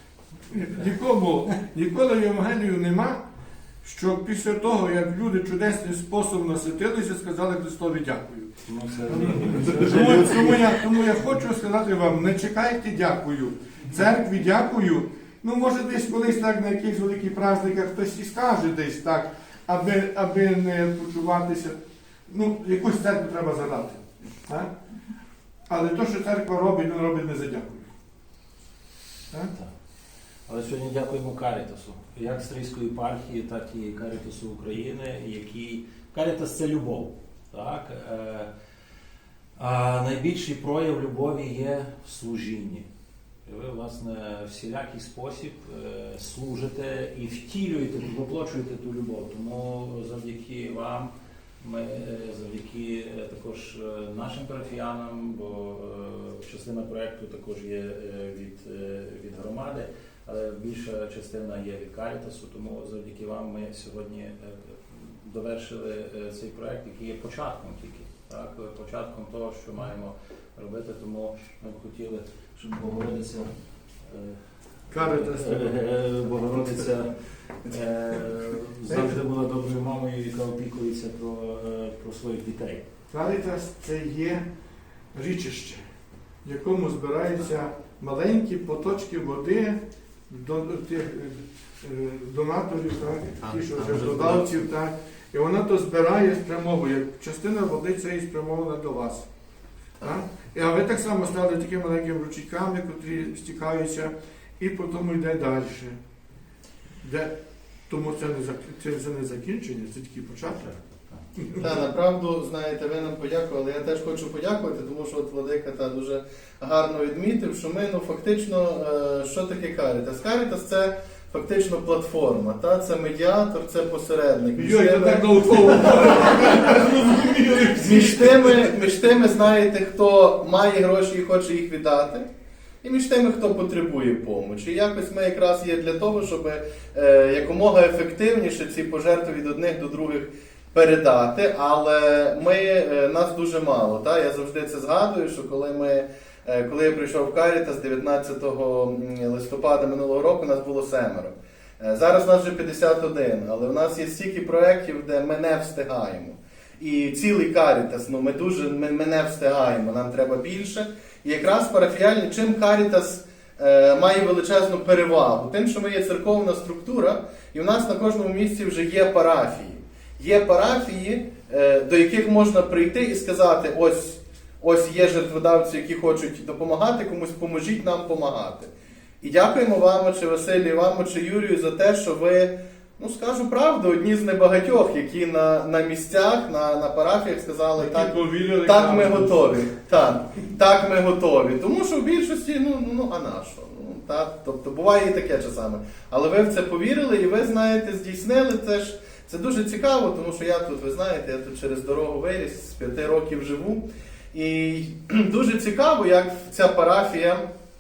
Нікому, ніколи в Євангелію нема, що після того, як люди чудесним способом наситилися, сказали Христові дякую. Ну, Тому, тому, я, тому я хочу сказати вам, не чекайте дякую. Церкві дякую. Ну, може, десь колись так на якихось великих праздниках хтось і скаже десь так, аби, аби не почуватися. Ну, якусь церкву треба задати. Так? Але то, що церква робить, вона робить не за дякую. Але сьогодні дякуємо Карітасу, як Стрийської єпархії, так і Карітасу України, який Карітас це любов. Так? Е, А найбільший прояв любові є в служінні. Ви, власне, всілякий спосіб е, служите і втілюєте, воплочуєте ту любов. Тому завдяки вам, ми е, завдяки е, також нашим парафіянам, бо частина проєкту також є від, від громади, але більша частина є від Карітасу, тому завдяки вам ми сьогодні довершили цей проєкт, який є початком тільки. Так, початком того, що маємо робити, тому ми б хотіли, щоб Богородиця е, е, е, Богородиця завжди була доброю мамою, яка опікується про, про своїх дітей. Карітас це є річище, в якому збираються маленькі поточки води до тих донаторів, так, ті, що вже додавців, так. І вона то збирає спрямовує. Частина води цієї спрямована до вас. Так? А ви так само стали такими маленькими ручейками, котрі стікаються, і потім йде далі. Де, тому це не, це, це не закінчення, це тільки початок. Та направду, знаєте, ви нам подякували. Я теж хочу подякувати, тому що от Владика та дуже гарно відмітив, що ми ну фактично, е, що таке Карітас? Карітас це фактично платформа, та це медіатор, це посередник. Між Йой, тими- так науково. Між тими, між тими, знаєте, хто має гроші і хоче їх віддати, і між тими, хто потребує помочі. І якось ми якраз є для того, щоб е, якомога ефективніше ці пожертви від одних до других передати. Але ми, е, нас дуже мало. Та? Я завжди це згадую, що коли ми. Е, Коли я прийшов в Карітас 19 листопада минулого року, нас було семеро. Е, Зараз нас вже 51, але в нас є стільки проєктів, де ми не встигаємо. І цілий карітас, ну ми дуже ми, ми не встигаємо, нам треба більше. І якраз парафіальні, чим карітас е, має величезну перевагу, тим, що ми є церковна структура, і в нас на кожному місці вже є парафії. Є парафії, е, до яких можна прийти і сказати: ось, ось є жертводавці, які хочуть допомагати, комусь поможіть нам допомагати. І дякуємо вам, чи Василію, вам, чи Юрію, за те, що ви. Ну, скажу правду, одні з небагатьох, які на, на місцях, на, на парафіях сказали, так, повірили. так ми готові. Так, так ми готові. Тому що в більшості, ну, ну, ну а на що? Ну, так, тобто буває і таке часами. Але ви в це повірили і ви знаєте, здійснили це ж. Це дуже цікаво, тому що я тут, ви знаєте, я тут через дорогу виріс, з п'яти років живу. І дуже цікаво, як ця парафія,